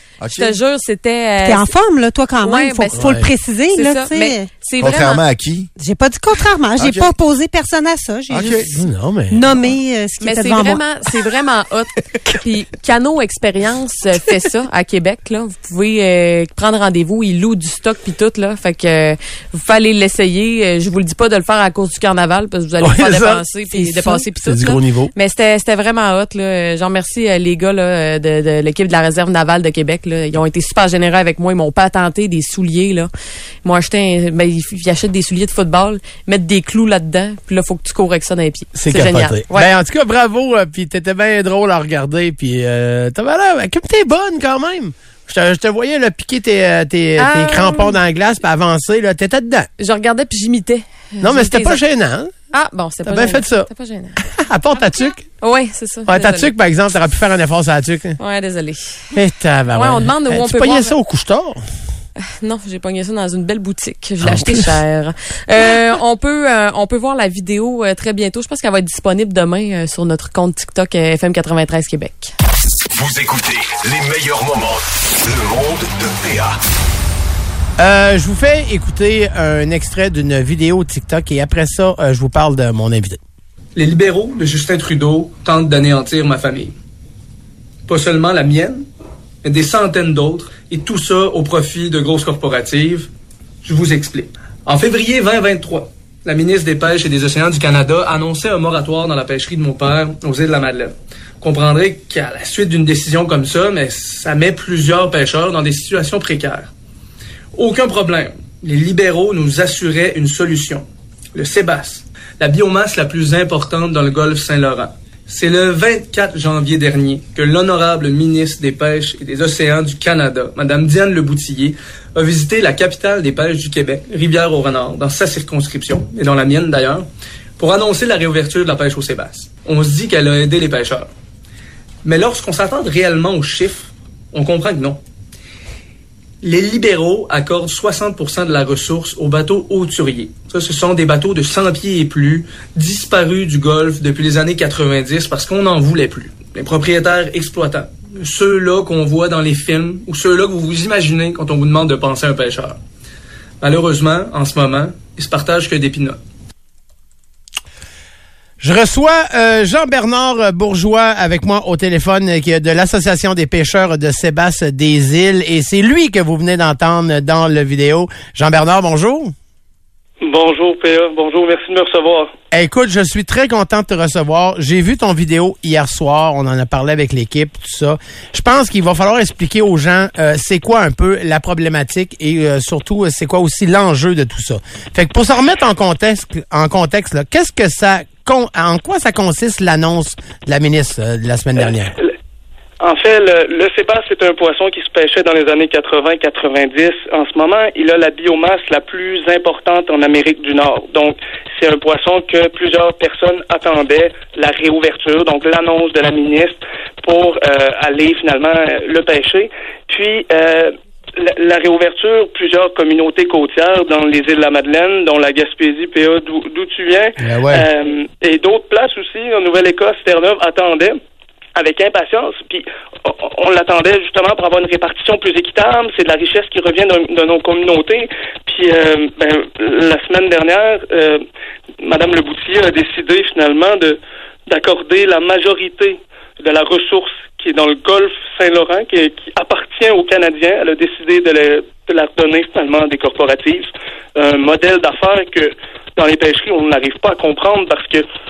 Ok. Je te jure, c'était. euh, T'es en forme, là, toi, quand Ouais, même. Faut, ben, faut ouais. le préciser, c'est là, ça. tu sais. Mais c'est Contrairement vraiment. à qui? J'ai pas dit contrairement. J'ai Ok. pas opposé personne à ça. J'ai Ok. juste Non, mais. nommé euh, ce qui Mais était c'est devant moi. vraiment, c'est vraiment hot. Puis Cano Expérience euh, fait ça à Québec. Là, vous pouvez euh, prendre rendez-vous. Ils louent du stock puis tout là. Fait que euh, vous pouvez aller l'essayer. Euh, Je vous le dis pas de le faire à cause du carnaval parce que vous allez Ouais, vous faire c'est ça. dépenser puis C'est ça. dépasser puis tout. C'est du là. gros niveau. Mais c'était c'était vraiment hot. Là. Euh, J'en remercie euh, les gars là, euh, de, de l'équipe de la réserve navale de Québec. Là. Ils ont été super généreux avec moi. Ils m'ont patenté des souliers. Là. Ils m'ont acheté un- ben, ils, ils achètent des souliers de football, mettent des clous là-dedans. Puis là, faut que tu cours avec ça dans les pieds. C'est C'est génial. capoté. Ouais. Ben, en tout cas, bravo. euh, Puis t'étais bien drôle à regarder. Puis euh, t'avais l'air. ben, Comme t'es bonne quand même. Je te, je te voyais là, piquer tes, euh, tes, Ah. tes crampons dans la glace puis avancer. Là, t'étais dedans. Je regardais puis j'imitais. Non, mais c'était pas gênant. gênant. Ah, bon, c'est T'as pas bien gênant. fait ça. C'était pas gênant. À part ta tuque. Oui, c'est ça. Ouais, ta Ah, Désolée. tuque, par exemple, t'aurais pu faire un effort sur la tuque. hein. Ouais, désolé. Et ta Ouais, on demande où on tu peut pognais boire. ça au couche-tard. Non, j'ai pogné ça dans une belle boutique. Je l'ai Ah. acheté cher. Euh, on peut euh, on peut voir la vidéo euh, très bientôt. Je pense qu'elle va être disponible demain euh, sur notre compte TikTok euh, FM 93 Québec. Vous écoutez les meilleurs moments. Le monde de Théa. Euh, je vous fais écouter un extrait d'une vidéo TikTok et après ça, euh, je vous parle de mon invité. Les libéraux de Justin Trudeau tentent d'anéantir ma famille. Pas seulement la mienne, mais des centaines d'autres, et tout ça au profit de grosses corporatives. Je vous explique. En février 2023, la ministre des Pêches et des Océans du Canada annonçait un moratoire dans la pêcherie de mon père aux îles de la Madeleine. Vous comprendrez qu'à la suite d'une décision comme ça, mais ça met plusieurs pêcheurs dans des situations précaires. Aucun problème. Les libéraux nous assuraient une solution. Le Sébas, la biomasse la plus importante dans le golfe Saint-Laurent. C'est le 24 janvier dernier que l'honorable ministre des Pêches et des Océans du Canada, Mme Diane Leboutillier, a visité la capitale des pêches du Québec, Rivière-au-Renard, dans sa circonscription, et dans la mienne d'ailleurs, pour annoncer la réouverture de la pêche au Sébas. On se dit qu'elle a aidé les pêcheurs. Mais lorsqu'on s'attend réellement aux chiffres, on comprend que non. Les libéraux accordent 60 de la ressource aux bateaux hauturiers. Ça, ce sont des bateaux de 100 pieds et plus, disparus du golfe depuis les années 90 parce qu'on n'en voulait plus. Les propriétaires exploitants, ceux-là qu'on voit dans les films ou ceux-là que vous vous imaginez quand on vous demande de penser à un pêcheur. Malheureusement, en ce moment, ils se partagent que des pinottes. Je reçois euh, Jean-Bernard Bourgeois avec moi au téléphone euh, qui est de l'Association des pêcheurs de Sébasse des îles et c'est lui que vous venez d'entendre dans le vidéo. Jean-Bernard, bonjour. Bonjour PA, bonjour, merci de me recevoir. Écoute, je suis très content de te recevoir. J'ai vu ton vidéo hier soir, on en a parlé avec l'équipe, tout ça. Je pense qu'il va falloir expliquer aux gens euh, c'est quoi un peu la problématique et euh, surtout euh, c'est quoi aussi l'enjeu de tout ça. Fait que pour se remettre en contexte, en contexte, là, qu'est-ce que ça, con- en quoi ça consiste l'annonce de la ministre euh, de la semaine dernière En fait, le, le sébas, c'est un poisson qui se pêchait dans les années 80-90. En ce moment, il a la biomasse la plus importante en Amérique du Nord. Donc, c'est un poisson que plusieurs personnes attendaient, la réouverture, donc l'annonce de la ministre pour euh, aller finalement euh, le pêcher. Puis, euh, la, la réouverture, plusieurs communautés côtières dans les îles de la Madeleine, dont la Gaspésie, PA, d'où d'où tu viens, Ah ouais. euh, et d'autres places aussi, en Nouvelle-Écosse, Terre-Neuve, attendaient avec impatience. Puis on- on l'attendait justement pour avoir une répartition plus équitable. C'est de la richesse qui revient de, de nos communautés. Puis euh, ben, la semaine dernière, euh, Madame Leboutier a décidé finalement de d'accorder la majorité de la ressource qui est dans le golfe Saint-Laurent, qui, qui appartient aux Canadiens. Elle a décidé de, le- de la donner finalement à des corporatives. Un modèle d'affaires que dans les pêcheries, on n'arrive pas à comprendre parce que